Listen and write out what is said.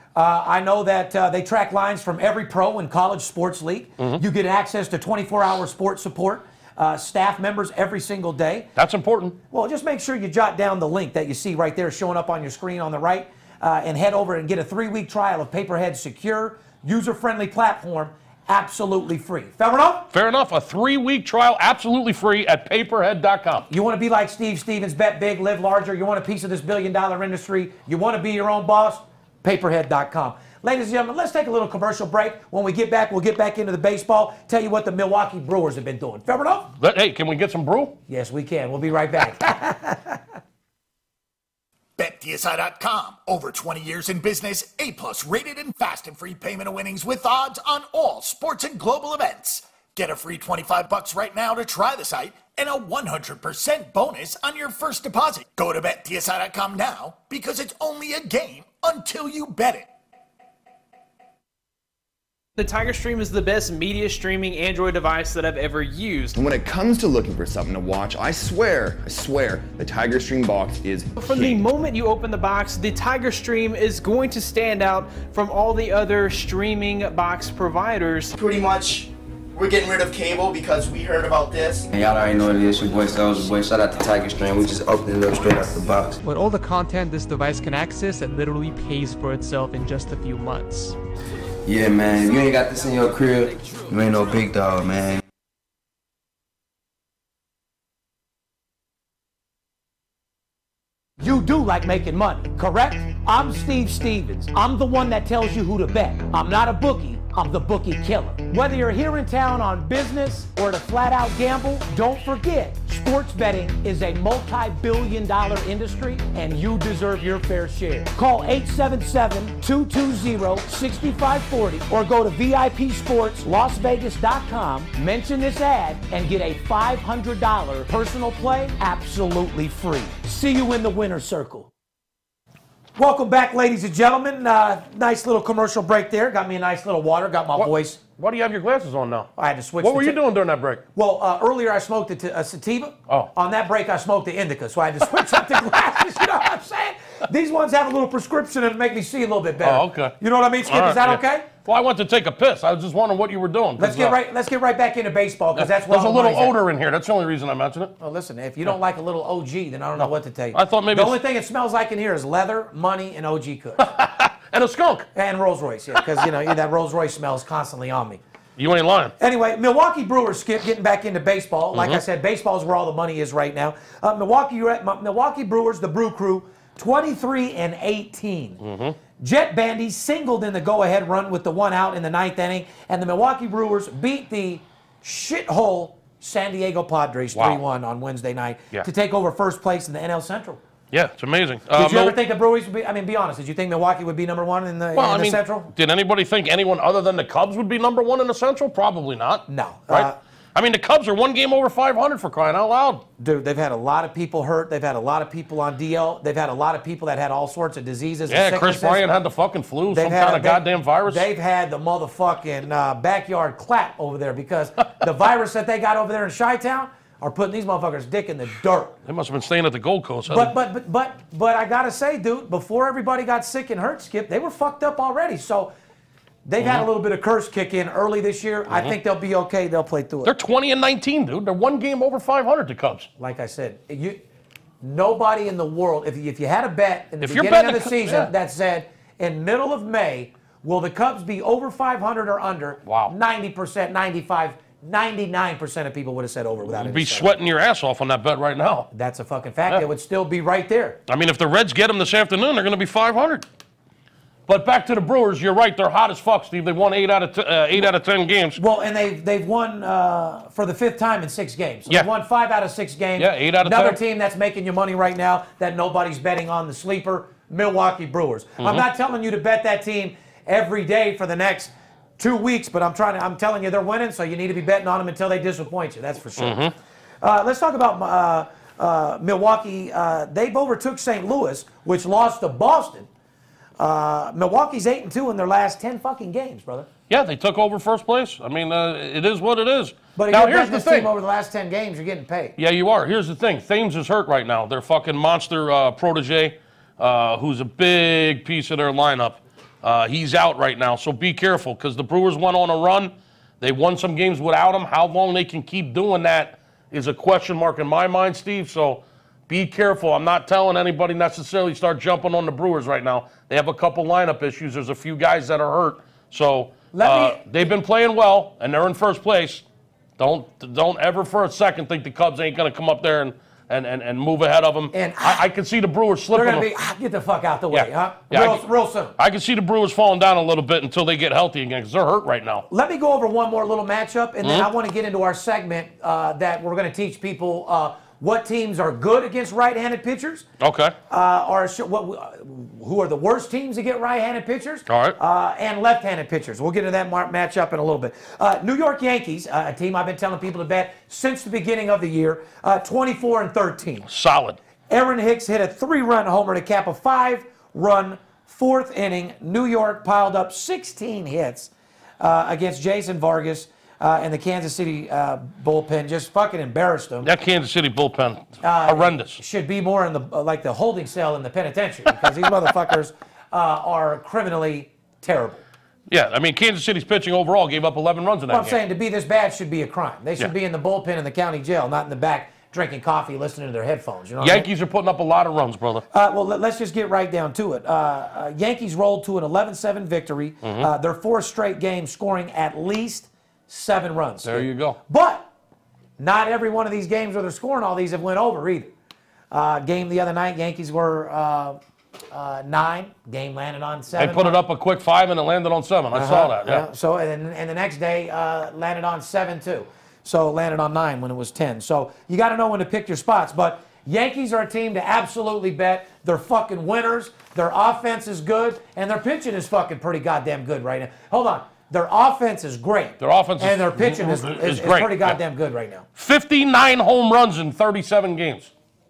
Uh, I know that uh, they track lines from every pro and college sports league. You get access to 24 hour sports support, uh, staff members every single day. That's important. Well, just make sure you jot down the link that you see right there showing up on your screen on the right uh, and head over and get a three week trial of Paperhead's secure, user friendly platform absolutely free. Fair enough? Fair enough. A three-week trial, absolutely free at paperhead.com. You want to be like Steve Stevens, bet big, live larger. You want a piece of this billion dollar industry. You want to be your own boss? Paperhead.com. Ladies and gentlemen, let's take a little commercial break. When we get back, we'll get back into the baseball, tell you what the Milwaukee Brewers have been doing. Fair enough? Let- hey, can we get some brew? Yes, we can. We'll be right back. BetDSI.com. Over 20 years in business, A plus rated and fast and free payment of winnings with odds on all sports and global events. Get a free 25 bucks right now to try the site and a 100% bonus on your first deposit. Go to BetDSI.com now because it's only a game until you bet it. The Tiger Stream is the best media streaming Android device that I've ever used. When it comes to looking for something to watch, I swear, I swear, the Tiger Stream box is From the king. moment you open the box, the Tiger Stream is going to stand out from all the other streaming box providers. pretty much we're getting rid of cable because we heard about this. And y'all already know what it is. Your boy Soulja Boy. Shout out to Tiger Stream. We just opened it up straight out the box. But all the content this device can access, it literally pays for itself in just a few months. Yeah, man. If you ain't got this in your crib, you ain't no big dog, man. you do like making money, correct? I'm Steve Stevens. I'm the one that tells you who to bet. I'm not a bookie, I'm the bookie killer. Whether you're here in town on business or to flat out gamble, don't forget sports betting is a multi billion dollar industry and you deserve your fair share. Call 877 220 6540 or go to VIPSportsLasVegas.com, mention this ad, and get a $500 personal play absolutely free. See you in the winner's circle. Welcome back, ladies and gentlemen. Uh, nice little commercial break there. Got me a nice little water, got my What- voice. Why do you have your glasses on now? I had to switch. What the were you ta- doing during that break? Well, uh, earlier I smoked a, t- a sativa. Oh. On that break, I smoked the indica, so I had to switch up the glasses. You know what I'm saying? These ones have a little prescription and make me see a little bit better. Oh, okay. You know what I mean, Skip? All Is right, that yeah. okay? Well, I went to take a piss. I was just wondering what you were doing. 'cause, Let's get uh, right. Let's get right back into baseball because that's where There's a all the little money's at. odor in here. That's the only reason I mentioned it. Well, listen, if you don't like a little OG, then I don't know what to tell you. I thought maybe the it's- only thing it smells like in here is leather, money, and OG Kush And a skunk. and Rolls Royce. Yeah, because you know that Rolls Royce smells constantly on me. You ain't lying. Anyway, Milwaukee Brewers, Skip, getting back into baseball. Like Mm-hmm. I said, baseball is where all the money is right now. Uh, Milwaukee, you're at Mi- Milwaukee Brewers, the Brew Crew, 23 and 18. Mm-hmm. Jet Bandy singled in the go-ahead run with the one out in the ninth inning, and the Milwaukee Brewers beat the shithole San Diego Padres Wow. 3-1 on Wednesday night Yeah. to take over first place in the NL Central. Yeah, it's amazing. Uh, Did you ever think the Brewers would be? I mean, be honest. Did you think Milwaukee would be number one in the, in the Central? Did anybody think anyone other than the Cubs would be number one in the Central? Probably not. No. Right? Uh, I mean, the Cubs are one game over 500 for crying out loud. Dude, they've had a lot of people hurt. They've had a lot of people on DL. They've had a lot of people that had all sorts of diseases. and Yeah, Chris sicknesses. Bryant had the fucking flu, They've some had- kind of they- goddamn virus. They've had the motherfucking uh, backyard clap over there because the virus that they got over there in Chi Town are putting these motherfuckers' dick in the dirt. They must have been staying at the Gold Coast. huh? But but but but but I gotta say, dude, before everybody got sick and hurt, Skip, they were fucked up already. So they've Mm-hmm. had a little bit of curse kick in early this year. I think they'll be okay. They'll play through it. They're 20 and 19, dude. They're one game over 500, the Cubs. like I said, you nobody in the world. If, if you had a bet in the If you're beginning of betting the the Cubs, season yeah. that said in middle of May, will the Cubs be over 500 or under? Wow. 90%, 95, 99% of people would have said over without You'd any be discussion. sweating your ass off on that bet right now. That's a fucking fact. Yeah. It would still be right there. I mean, if the Reds get them this afternoon, they're going to be 500. But back to the Brewers, you're right. They're hot as fuck, Steve. They won eight out of t- uh, eight out of ten games. Well, and they've they've won uh, for the fifth time in six games. So Yeah. They've won five out of six games. Yeah, eight out of Another 10. team that's making you money right now that nobody's betting on the sleeper, Milwaukee Brewers. Mm-hmm. I'm not telling you to bet that team every day for the next two weeks, but I'm trying to. I'm telling you they're winning, so you need to be betting on them until they disappoint you. That's for sure. Mm-hmm. Uh, let's talk about uh, uh, Milwaukee. Uh, they've overtook St. Louis, which lost to Boston. Uh, Milwaukee's eight and two in their last ten fucking games, brother. Yeah, they took over first place. I mean, uh, it is what it is. But if now you're here's betting the this team thing. over the last ten games, you're getting paid. Yeah, you are. Here's the thing. Thames is hurt right now. Their fucking monster uh, protege, uh, who's a big piece of their lineup, uh, he's out right now. So be careful because the Brewers went on a run. They won some games without him. How long they can keep doing that is a question mark in my mind, Steve. So be careful. I'm not telling anybody necessarily start jumping on the Brewers right now. They have a couple lineup issues. There's a few guys that are hurt. So Let uh, me- they've been playing well and they're in first place. Don't don't ever for a second think the Cubs ain't going to come up there and, and, and, and move ahead of them. And- I, I can see the Brewers They're slipping. gonna a- be "Ah, get the fuck out the way, Yeah. huh? Yeah, I real, get- real soon. I can see the Brewers falling down a little bit until they get healthy again because they're hurt right now. Let me go over one more little matchup, and Mm-hmm. then I want to get into our segment uh, that we're gonna teach people uh, what teams are good against right-handed pitchers, Okay. uh, or sh- what, who are the worst teams to get right-handed pitchers. All right. Uh, and left-handed pitchers. We'll get into that mar- matchup in a little bit. Uh, New York Yankees, uh, a team I've been telling people to bet since the beginning of the year, uh, 24 and 13. Solid. Aaron Hicks hit a three run homer to cap a five run fourth inning. New York piled up 16 hits uh, against Jason Vargas uh, and the Kansas City uh, bullpen. Just fucking embarrassed them. That Kansas City bullpen, Uh, horrendous. Should be more in the uh, like the holding cell in the penitentiary because these motherfuckers uh, are criminally terrible. Yeah, I mean Kansas City's pitching overall gave up 11 runs in that Well, I'm game. saying to be this bad should be a crime. They should Yeah. be in the bullpen in the county jail, not in the back drinking coffee, listening to their headphones. You know what I mean? Yankees are putting up a lot of runs, brother. Uh, well, let, us just get right down to it. Uh, uh, Yankees rolled to an 11 7 victory. Mm-hmm. Uh, their fourth straight game scoring at least seven runs. there you go. But not every one of these games where they're scoring all these have went over either. Uh, game the other night, Yankees were uh, uh, nine. Game landed on seven. They put it up a quick five and it landed on seven. I saw that. Yeah. Uh-huh. Yeah, So and then- and the next day uh, landed on seven too. So landed on nine when it was ten. So you got to know when to pick your spots. But Yankees are a team to absolutely bet. They're fucking winners. Their offense is good, and their pitching is fucking pretty goddamn good right now. Hold on, their offense is great. Their offense is- and their pitching is, is is, is great, pretty yeah. goddamn good right now. 59 home runs in 37 games.